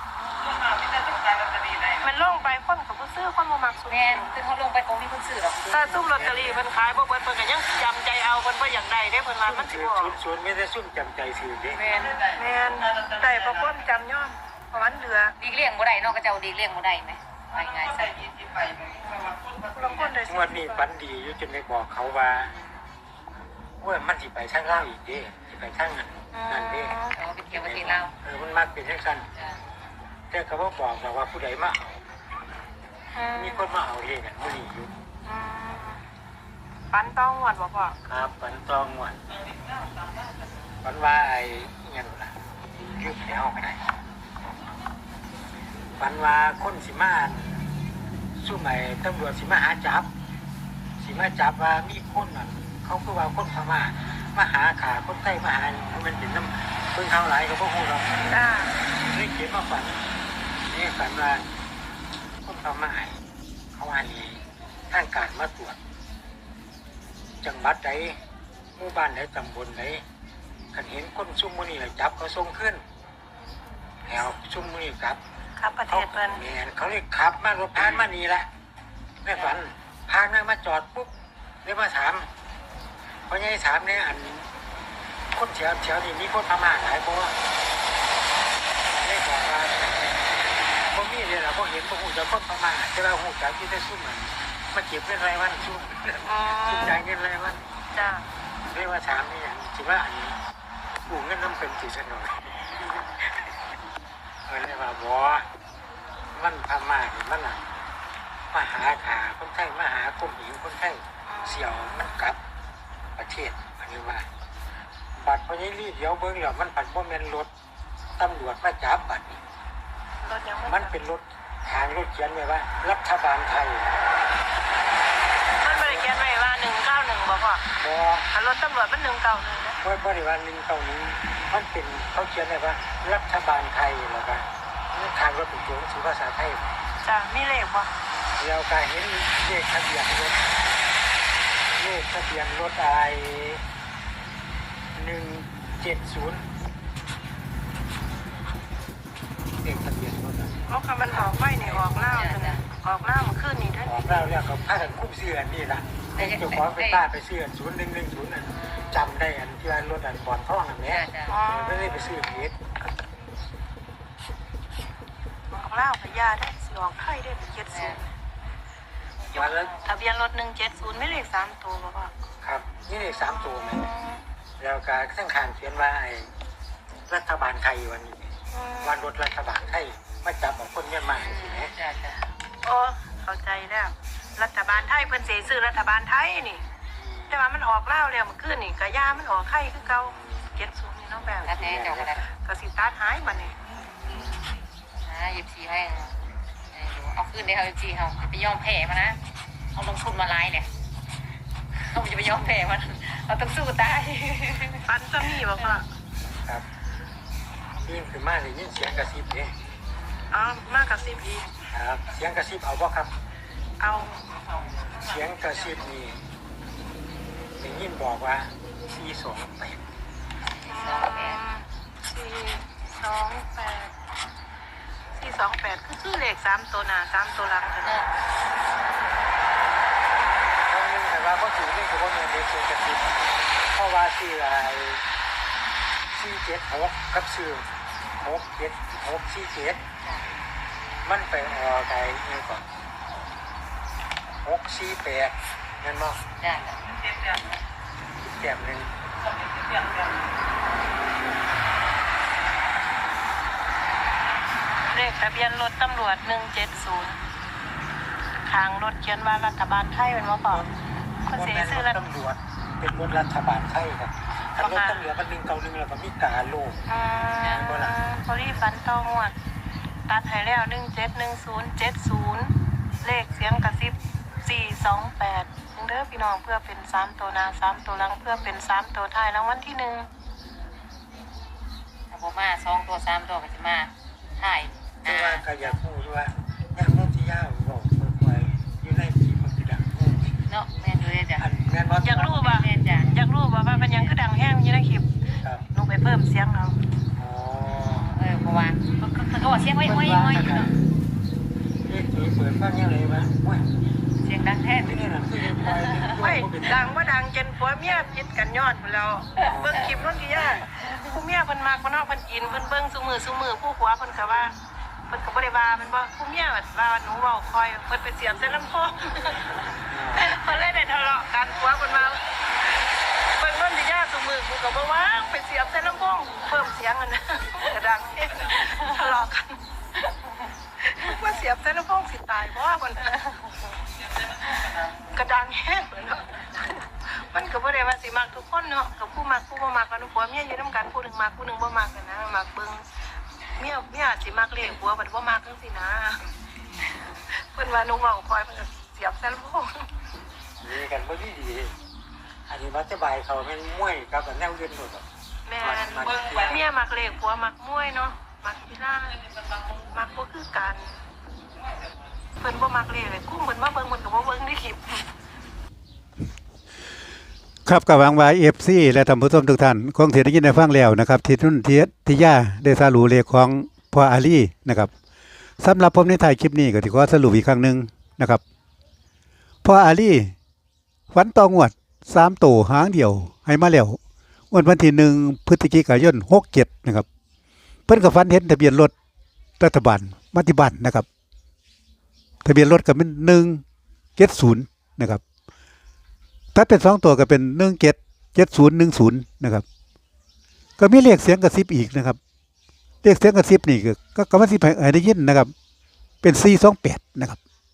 มันลงไปคน กับผู้ซื้อคนบ่มักสุดแม่คือเขาลงไปคงมีคนซื้อหรอกถ้าซุ่มลอตเตอรี่เพิ่นขายบ่เบิดเพิ่นก็ยังจำใจเอาเพิ่นบ่อยากได้เด้เพิ่นว่ามันสิศูนบ่ย์ศูนย์ศูนย์ไม่ได้ซุ่มจำใจสื่อเด้แม่นแม่นได้บ่คนจำย้อนเพราะมันเหลือดีเลี้ยงบ่ได้เนาะก็เจ้าดีเลี้ยงบ่ได้ไหมไปง่ายซะบางคนได้งวดนี้ฝันดีอยู่จนได้บอกเขาว่าว่ามันสิไปทางล่างอีกเด้สิไปทางนั้นนั่นเด้เอาไปเที่ยวประเทศลาวเออมันมักเป็นจังซั่นจ้าแต่เขาบ่บอกหรอกว่าผู้ใดมาเอา อืมมีคนมาเอาเลขกันมื้อนี้อยู่อืมปันต้องหวดบ่พ่อครับฝันตองงวดฝันว่าไอ้อิหยังล่ะยืมแล้วก็ได้ฝันว่าคนสิมาสู้ใหม่ตำรวจสิมาหาจับ สิมาจับว่ามีคนน่ะเขาคือว่าคนพม่ามาหาขาคนไทยมาหานี่มันเป็นน้ำเพิ่งเท่าไหลายก็บ่ฮู้หรอกจ้า นี่เขียนมาฝันนี่ฝันว่า คนพม่าเขาว่านี่ทางการมาตรวจ จังหวัดใดหมู่บ้านใดตำบลใดคันเห็นคนซุ่มมือนี่แหละจับเขาส่งขึ้นแถวซุ่มมือนี่กลับครับประเทเขาศเพิ่นแมนเขาเรียกขับมารถพานมานี่แหละแม่ฝันพานมามาจอดปุ๊บเรียกมาถามเพราะยังถามเนี่ยอันคนแถวแถวนี่มีคนพม่าหลายบ่ได้บอกว่า บ่เห็นบ่ฮู้จักคนพม่าแต่ว่าฮู้จักที่ได้ซุ่มมันมาเก็บเงินรายวันซุ่มอืซุ่มมจ่ายเงินรายวันจ้าเรียกว่าถามนี่อย่างสิว่าอันกูเงินน้ำเป็นสิสนอยเออเรียกว่าบ่มันพม่านี่มันน่ะมหาขาคนไทยมหากรมหญิงคนไทยเสี่ยวมันกลับประเทศอันนี้ว่าบัตรพญารีเดี๋ยวเบิ้งแล้วมันผัดบ่แม่นรถตำรวจมาจับบัตรมันเป็นรถ ทางรถเขียนไว้ว่า รัฐบาลไทยมันบ่ได้เขียนไว้ว่า191บ่พ่อบ่อันรถตำรวจมัน191นะบ่บ่ได้ว่าหนึ่งเก้าหนึ่งมันเป็นเขาเขียนอะไรว่า รัฐบาลไทยเหรอครับทางรถเป็นตัวหนังสือภาษาไทยจ้ะมีเลขบ่เราก็เห็นเลขทะเบียนรถเลขทะเบียนรถอะไรหนึ่งเจ็ดศูนย์เลขทะเบียนรถอะ เอาคำมันออกไว้นี่ออกเล่าจังออกเล่ามันขึ้นนี่ท่านออกแล้วแล้วเขาพากันคุ้มเสื้ออันนี่ละไอ้เจ้าของไปป้าไปเสื้อศูนย์หนึ่งหนึ่งศูนย์จำได้อันที่ว่ารถอันบอลท่องอันเนี้ยจ้ะอ๋อไม่ได้ไปซื้อผิดออกเล่าพญาได้สิออกไข่ได้เจ็ดศูนย์วันละทะเบียนรถหนึ่งเจ็ดศูนย์ไม่เลขสามตัวบ่พ่อครับนี่เลขสามตัวไหมแล้วก็ทั้งขางเขียนว่าไอ้รัฐบาลไทยวันนี้อืมวันรถรัฐบาลไทย มาจับเอาคนเมียนมาสิแหมจ้ะจ้ะโอ้เข้าใจแล้วรัฐบาลไทยเพิ่นเสียซื้อรัฐบาลไทยนี่ แต่ว่ามันออกเล่าแล้วมันขึ้นนี่กะยามันออกไข่คือเก่าเจ็ดศูนย์นี่เน้องแบบตัดให้เจ้าก็ได้กสิตัดหายบัดนี้นะยิบซีให้เอาขึ้นได้เอายิบซีเขาไปยอมแพ้มานะเอาลงทุนมาไล่เนี่ยเราจะไปยอมแพ้มันเราต้องสู้ตายปันจะมีบอกว่าครับนี่คือมาเลยยินเสียงกระซิบเนี่ย อ๋อมากกับสิบอีกครับเสียงกระซิบเอาบ่ครับ เอาเสียงกระซิบนี่ได้ยินบอกว่าสี่สองแปดสี่สองแปดสี่สองแปดคือคือเลขสามตัวหน้าสามตัวหลังกันเนาะเพราะนึงแต่ว่าเขาถือเรื่องของว่าเงินเด็กเสียงกระซิบเพราะว่าชื่ออะไรสี่เจ็ดหกกับชื่อ หกเจ็ดหกสี่เจ็ดมันไปออกไอ้นี่ก่อนหกสี่แปดเงินบ่จ้ะแก้มหนึ่งเลขทะเบียนรถตำรวจหนึ่งเจ็ดศูนย์ทางรถเขียนว่ารัฐบาลไทยเป็นว่าเปล่าเขามันเสียเป็นซื้อรรัถฐตำรวจเป็นรถรัฐบาลไทยครับ ถ้ารถตำรวจมันหนึ่งเก้าหนึ่งแล้วก็มีกาโลกอืมเขารีฟันต่องวด ตัดให้แล้วหนึ่งเจ็ดหนึ่งศูนย์เจ็ดศูนย์เลขเสียงกระซิบสี่สองแปดเด้อพี่น้องเพื่อเป็นสามตัวหนาสามตัวหลังเพื่อเป็นสามตัวท้ายรางวัลที่หนึ่งถ้าผมมาสองตัวสามตัวก็จะมาถ่ายคือว่าก็อยากพูดว่าย่างโน้นที่ย่าบอกเปิดไว้อยู่ในทีมันคือดังโน้นเนาะแม่ดูเลยจ้ะอัน แม่นว่าอยากรู้ป่ะแม่จ้ะอยากรู้ป่ะว่ามันยังคือดังแห้งอยู่ในคลิปครับหนูไปเพิ่มเสียงเอาอ๋อเออเพราะว่าเขาเขาบอกเสียงไว้ไว้ไว้อยู่เนาะเอ๊ะถือเปิดฟังยังไงวะว้ยเสียงดังแท้ที่นี่น่ะคือยังไงไม่ดังว่าดังจนผัวเมียพิดกันยอดหมดแล้วเบิ่งคลิปนั่นกี่ย่าผู้เมียเพิ่นมากเพิ่นเนาะเพิ่นกินเพิ่นเบิ่งซุมือซุมือผู้ผัวเพิ่นก็ว่าเพิ่นก็บ่ได้ว่าเพิ่นว่าผู้เมียว่าว่าหนูเว้าคอยเพิ่นไปเสียบใส่ลำโพงเพิ่นเลยได้ทะเลากันผัวเพิ่นมาเพิ่นนั่นที่ยาซุมือกูก็บ่ว่าไปเสียบใส่ลำโพงเพิ่มเสียงกันนะกระดังทะเลาะกันว่าเสียบใส่ลำโพงสิตายบ่เพิ่ากันกระดังแห้งเลยเนาะมันก็บ่ได้ว่าสิมักทุกคนเนาะกับผู้มักผู้บ่มักกันผัวเมียอยู่นํกันผู้หนึ่งมักผู้หนึ่งบ่มักกันนะมักเบิ่งเมียเมียสิมักเลขผัวบัดบ่มักจังซี่นะเพิ่นว่าหนูเว้าคอยเพิ่นเสียบใส่ลำโพง ดีกันบ่ดีดี อันนี้วัดจะบายเขาเป็นมวยกับแนวยืนหมดอะ แม่นเมียมักเลขผัวมักมวยเนาะมักกีฬามักบ่คือกันเพิ่นบ่มักเลขเลยกุ้มเพิ่นมาเบิ่งเพิ่นก็บ่เบิ่งในคลิป ครับกับหวังว่าเอฟซีและท่านผู้ชมทุกท่านคงเสียได้ยินได้ฟังแล้วนะครับ ที่นุ่นที่ที่ย่าได้สรุปเลขของพ่ออาลีนะครับสำหรับผมในถ่ายคลิปนี้ก็ถือว่าสรุปอีกครั้งหนึ่งนะครับพ่ออาลี วันต่องวดสามตัวหางเดียว ให้มาแล้ววันวันที่หนึ่งพฤศจิกายนหกเจ็ดนะครับ เพิ่นกับฟันเห็นทะเบียนรถรัฐบาลมัติบันนะครับ ทะเบียนรถก็เป็นหนึ่งเจ็ดศูนย์นะครับ ถ้าเป็นสองตัวก็เป็นหนึ่งเจ็ดเจ็ดศูนย์หนึ่งศูนย์นะครับ ก็มีเลขเสียงกระซิบอีกนะครับเลขเสียงกระซิบนี่ก็ก็ก็มาสิให้ได้ยินนะครับ เป็นสี่สองแปดนะครับ